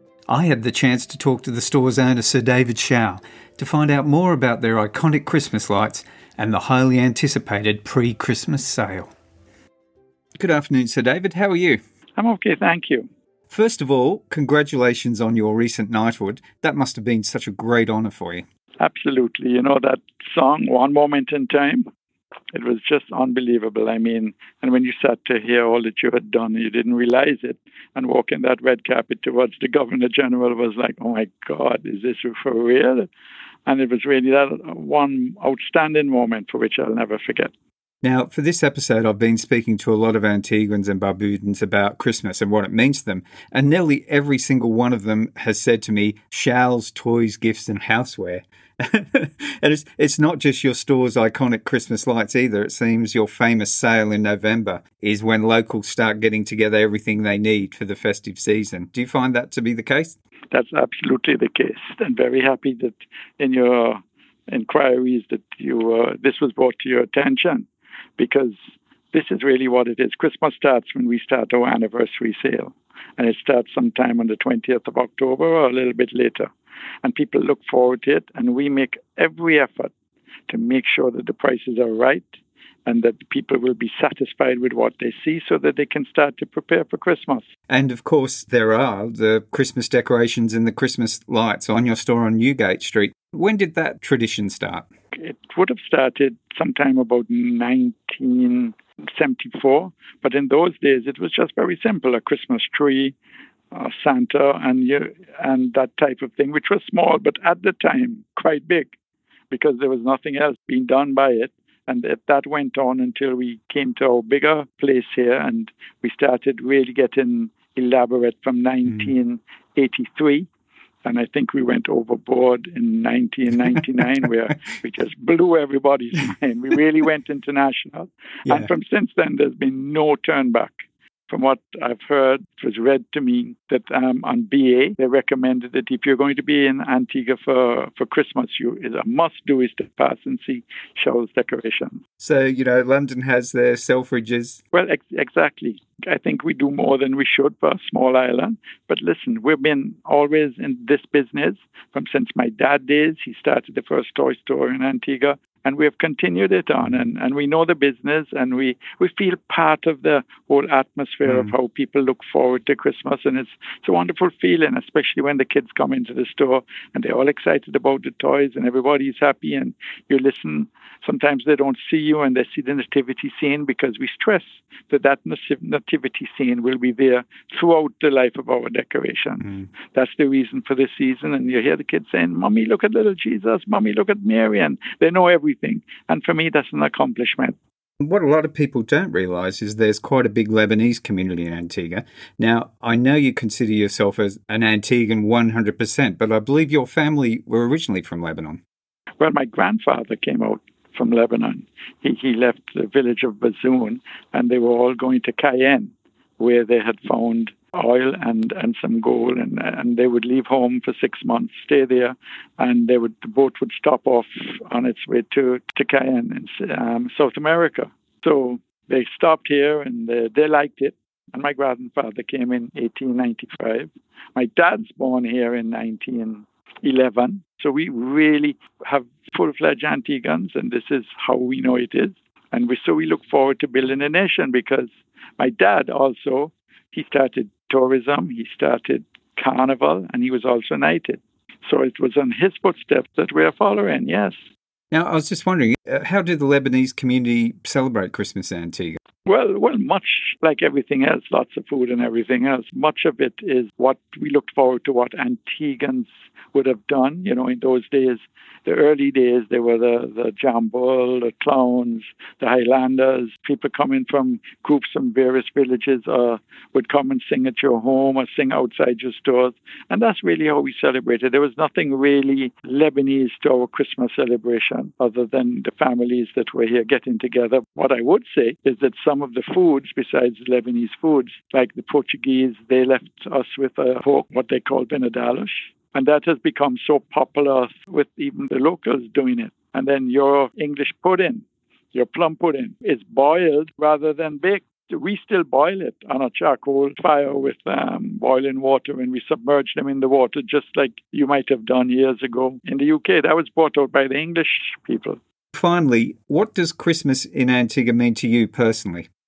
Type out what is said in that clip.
I had the chance to talk to the store's owner, Sir David Shoul, to find out more about their iconic Christmas lights and the highly anticipated pre Christmas sale. Good afternoon, Sir David. How are you? I'm okay, thank you. First of all, congratulations on your recent knighthood. That must have been such a great honour for you. Absolutely. You know that song, One Moment in Time? It was just unbelievable. I mean, and when you sat to hear all that you had done, you didn't realize it. And walking that red carpet towards the Governor General was like, oh my God, is this for real? And it was really that one outstanding moment for which I'll never forget. Now, for this episode, I've been speaking to a lot of Antiguans and Barbudans about Christmas and what it means to them. And nearly every single one of them has said to me, Shoul's, toys, gifts, and houseware. and it's, it's not just your store's iconic Christmas lights either. It seems your famous sale in November is when locals start getting together everything they need for the festive season. Do you find that to be the case? That's absolutely the case. And very happy that in your inquiries that you uh, this was brought to your attention because this is really what it is. Christmas starts when we start our anniversary sale, and it starts sometime on the 20th of October or a little bit later. And people look forward to it, and we make every effort to make sure that the prices are right and that people will be satisfied with what they see so that they can start to prepare for Christmas. And of course, there are the Christmas decorations and the Christmas lights on your store on Newgate Street. When did that tradition start? It would have started sometime about 1974, but in those days it was just very simple a Christmas tree, uh, Santa, and, you, and that type of thing, which was small, but at the time quite big because there was nothing else being done by it. And that went on until we came to our bigger place here and we started really getting elaborate from 1983. Mm. And I think we went overboard in 1999, where we just blew everybody's mind. We really went international. Yeah. And from since then, there's been no turn back from what I've heard, it was read to me that um, on BA they recommended that if you're going to be in Antigua for, for Christmas, you a must do is to pass and see Shoul's decorations. So you know, London has their Selfridges. Well, ex- exactly. I think we do more than we should for a small island. But listen, we've been always in this business from since my dad days. He started the first toy store in Antigua and we have continued it on and, and we know the business and we, we feel part of the whole atmosphere mm. of how people look forward to Christmas and it's, it's a wonderful feeling, especially when the kids come into the store and they're all excited about the toys and everybody's happy and you listen. Sometimes they don't see you and they see the nativity scene because we stress that that nativity scene will be there throughout the life of our decoration. Mm. That's the reason for this season. And you hear the kids saying, Mommy, look at little Jesus. Mommy, look at Mary. And they know everything. And for me, that's an accomplishment. What a lot of people don't realise is there's quite a big Lebanese community in Antigua. Now, I know you consider yourself as an Antiguan 100%, but I believe your family were originally from Lebanon. Well, my grandfather came out from Lebanon. He, he left the village of Bazoun, and they were all going to Cayenne, where they had found oil and, and some gold, and, and they would leave home for six months, stay there, and they would the boat would stop off on its way to, to Cayenne in um, South America. So they stopped here and they, they liked it. And my grandfather came in 1895. My dad's born here in 1911. So we really have full-fledged Antiguans, and this is how we know it is. And we, so we look forward to building a nation because my dad also he started tourism, he started carnival, and he was also knighted. So it was on his footsteps that we're following, yes. Now, I was just wondering, uh, how did the Lebanese community celebrate Christmas in Antigua? Well, well, much like everything else, lots of food and everything else. Much of it is what we looked forward to, what Antiguans would have done. You know, in those days, the early days, there were the, the John Bull, the clowns, the Highlanders, people coming from groups from various villages uh, would come and sing at your home or sing outside your stores. And that's really how we celebrated. There was nothing really Lebanese to our Christmas celebration other than the families that were here getting together. What I would say is that some of the foods, besides Lebanese foods, like the Portuguese, they left us with a pork, what they call benadalash. And that has become so popular with even the locals doing it. And then your English pudding, your plum pudding, is boiled rather than baked. We still boil it on a charcoal fire with um, boiling water and we submerge them in the water just like you might have done years ago in the UK. That was brought out by the English people. Finally, what does Christmas in Antigua mean to you personally?